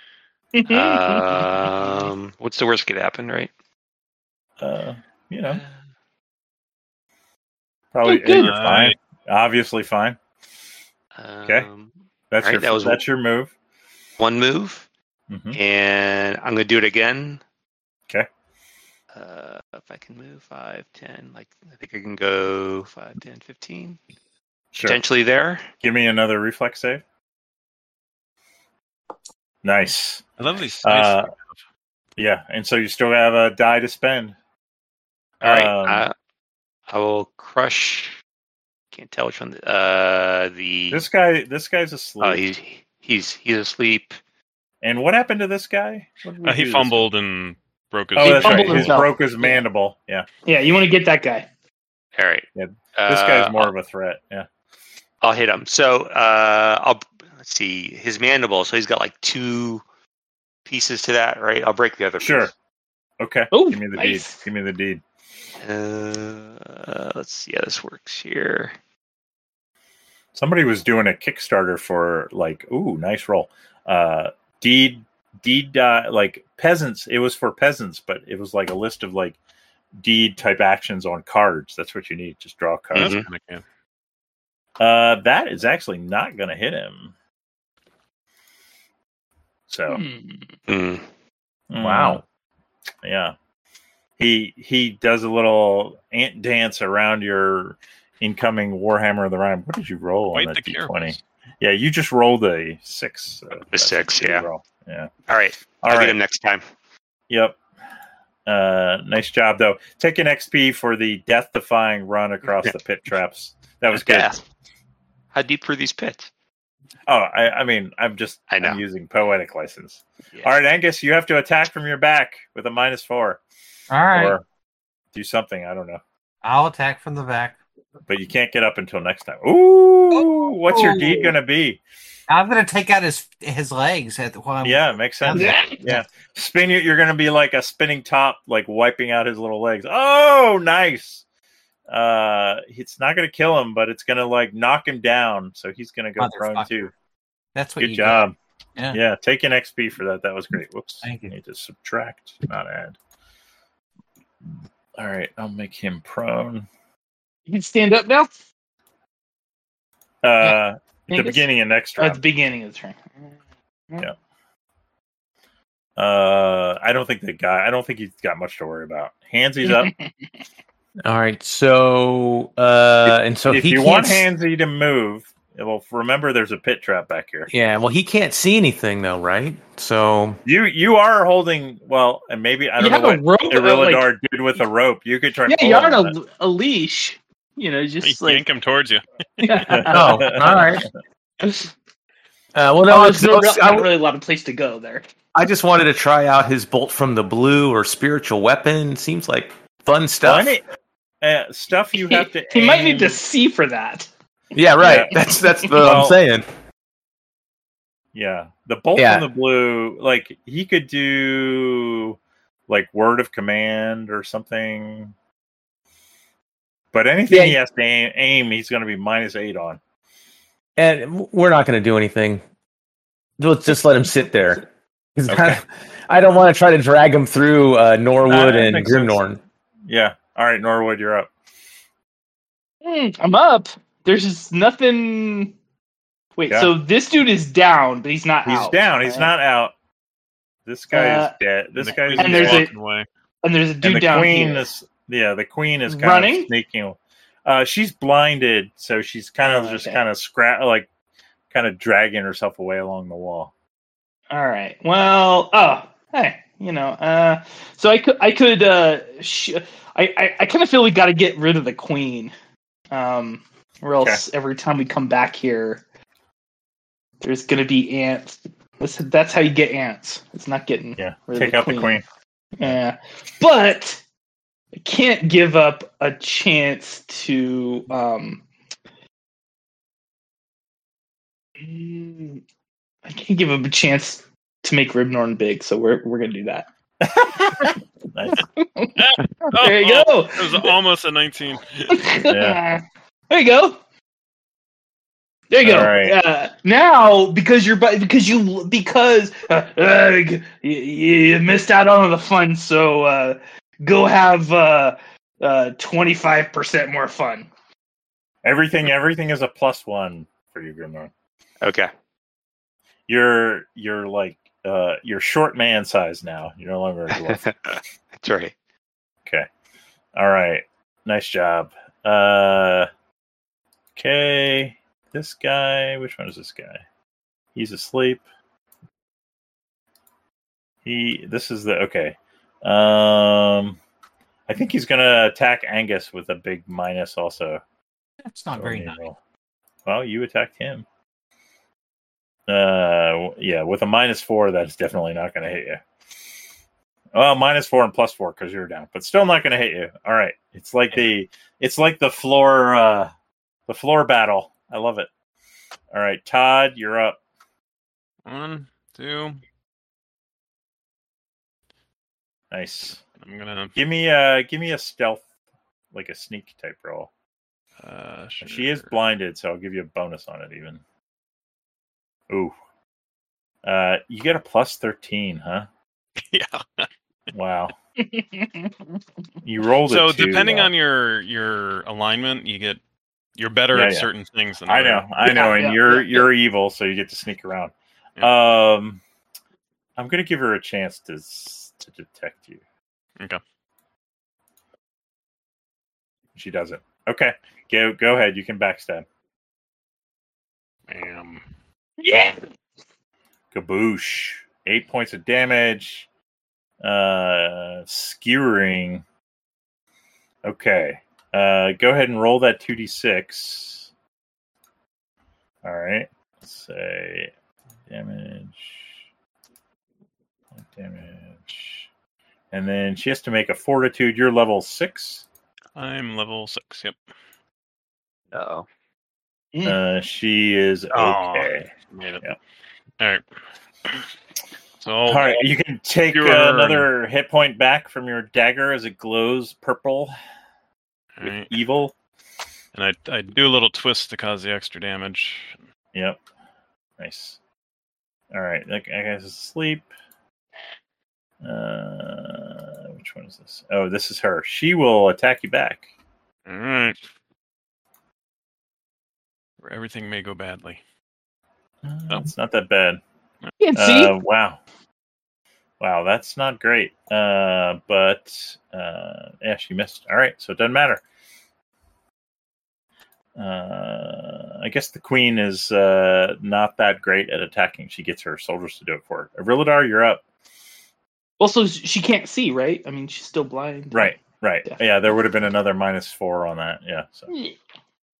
um, what's the worst could happen, right? Uh, you know, probably Oh, good. you're fine. Obviously, fine. Okay. Um, That's All right, your that was- that's your move. one move, hmm and I'm gonna do it again. 'Kay. Uh, if I can move 5, 10, like I think I can go 5, 10, 15. Sure. Potentially there. Give me another reflex save. Nice. I love these. Uh, yeah, and so you still have a die to spend. All right. Um, I, I will crush. Can't tell which one. The, uh, the This guy, this guy's asleep. oh, he's he's he's asleep. and what happened to this guy? What did we Uh, do he to this fumbled and broke his. guy? Oh, He that's fumbled right. He himself. broke his mandible. Yeah, yeah, you want to get that guy. All right. Yeah, this Uh, guy's more I'll, of a threat. Yeah. I'll hit him. So uh, I'll let's see his mandible. So he's got like two pieces to that, right? I'll break the other. Sure. Okay. Oh, Give me the nice. deed. Give me the deed. Piece. Uh, let's see how this works here. Somebody was doing a Kickstarter for like, ooh, nice roll. Uh deed deed uh, like peasants. It was for peasants, but it was like a list of like deed type actions on cards. That's what you need. Just draw cards. Mhm. Uh that is actually not gonna hit him. So Hmm. Mm. mm, Wow. Yeah. He he does a little ant dance around your incoming Warhammer of the Rhyme. What did you roll Quite on the that careful. D20? Yeah, you just rolled a six. Uh, that's a six, good yeah. roll. Yeah. All right. All I'll right. get him next time. Yep. Uh, nice job though. Take an XP for the death-defying run across the pit traps. That was good. Yeah. How deep were these pits? Oh, I, I mean, I'm just I know. I'm using poetic license. Yeah. All right, Angus, you have to attack from your back with a minus four, All right. or do something. I don't know, I'll attack from the back. but you can't get up until next time. Ooh, what's your Oh. deed gonna be? I'm gonna take out his his legs at the while I'm Yeah, makes sense. Yeah. Yeah. Spin you you're gonna be like a spinning top, like wiping out his little legs. Oh nice. Uh it's not gonna kill him, but it's gonna like knock him down. So he's gonna go prone Motherfucker. too. That's what Good you job. Yeah. yeah, take an XP for that. That was great. Whoops. Thank you. Need to subtract, not add. All right, I'll make him prone. You can stand up now. Uh at the Angus? beginning of next Oh, at the round. beginning of the turn. Uh I don't think the guy I don't think he's got much to worry about. Handsy's up. All right. So, uh, and so if he you can't want s- Hansy to move, well, remember there's a pit trap back here. Yeah. Well, he can't see anything though, right? So You you are holding well, and maybe I don't you know have what a rope. uh, like- Irilladar did with a rope. You could try. and yeah, pull you're him on on a, a leash. You know, just yank like. him towards you. Oh, all right. Oh, Uh, well, Oh, no, there's no, I, was- real- I not was- really a lot of place to go there. I just wanted to try out his bolt from the blue or spiritual weapon. Seems like fun that. stuff. Funny, uh, stuff you have to. he might need to aim- see for that. Yeah, right. That's that's what Well- I'm saying. Yeah. The bolt Yeah. in the blue, like he could do like word of command or something. But anything Yeah. he has to aim, aim he's going to be minus eight on. and w- we're not going to do anything. Let's just let him sit there. 'Cause Okay. I, I don't want to try to drag him through uh, Norwood Uh, that and makes sense. Grimnorn. Yeah. All right, Norwood, you're up. Hmm, I'm up. There's just nothing. Wait, Yeah. so this dude is down, but he's not He's out. down. He's not out. This guy is Uh, dead. This the guy is queen's And there's dead. a- walking away. And there's a dude and the down queen here. is yeah the queen is kind Running? of sneaking uh she's blinded so she's kind of Oh, just okay. kind of scrap like kind of dragging herself away along the wall All right. Well, oh, hey, you know, uh, so I could, I could, uh, sh- I, I, I kind of feel we got to get rid of the queen, um, or else every time we come back here, there's gonna be ants. That's that's how you get ants. It's not getting yeah rid of take out the queen Yeah, but I can't give up a chance to um. mm, I can't give up a chance to make Ribnorn big, so we're we're gonna do that. Nice. Oh, there you oh, go. It was almost a 19. Yeah. There you go. There you go. All right. Uh, now, because you're bu- because you because uh, uh, you, you missed out on all the fun, so uh, go have twenty five percent more fun. everything everything is a plus one for you Grimnorn. Okay. you're you're like uh you're short man size now you're no longer a dwarf That's right. Okay. All right. Nice job. Uh Okay. This guy, which one is this guy? He's asleep. He this is the okay. Um I think he's going to attack Angus with a big minus also. That's not very Okay, nice. well- Well, you attacked him. Uh, w- yeah, with a minus four, that's definitely not going to hit you. Well, minus four and plus four because you're down, but still not going to hit you. All right, it's like the it's like the floor uh the floor battle. I love it. All right, Todd, you're up. One, two. Nice. I'm gonna. Give me uh give me a stealth like a sneak type roll. Uh, She is sure. blinded, so I'll give you a bonus on it even. Ooh. Uh you get a plus 13, huh? Yeah. Wow. You rolled So it. too, depending though. on your your alignment, you get you're better Yeah, at yeah. certain things. Than I other- know, I know, Yeah, and yeah, you're yeah. you're evil, so you get to sneak around. Um, I'm gonna give her a chance to s- to detect you. Okay. She doesn't. Okay, go go ahead. You can backstab. Bam. Yeah. Kaboosh. Eight points of damage. Uh, skewering. Okay. Uh, go ahead and roll that 2d6. All right. Let's say damage. Damage. And then she has to make a fortitude. You're level six. I'm level six. Yep. Oh. Uh, she is Hmm. Aw. okay. Made it. Yeah. All right. So All right. You can take uh, You're- another hit point back from your dagger as it glows purple. all right. evil. and I I do a little twist to cause the extra damage. Yep. Nice. All right. That guy is asleep. Uh, which one is this? Oh, this is her. She will attack you back. All right. Where everything may go badly. Oh. It's not that bad. Can't see. Uh, wow. Wow, that's not great. Uh, but uh, yeah, she missed. All right, so it doesn't matter. Uh, I guess the queen is uh, not that great at attacking. She gets her soldiers to do it for her. Arilidar, you're up. also, she can't see, right? I mean, she's still blind. Right, right. Yeah. Yeah, there would have been another minus four on that. Yeah. So Mm-hmm.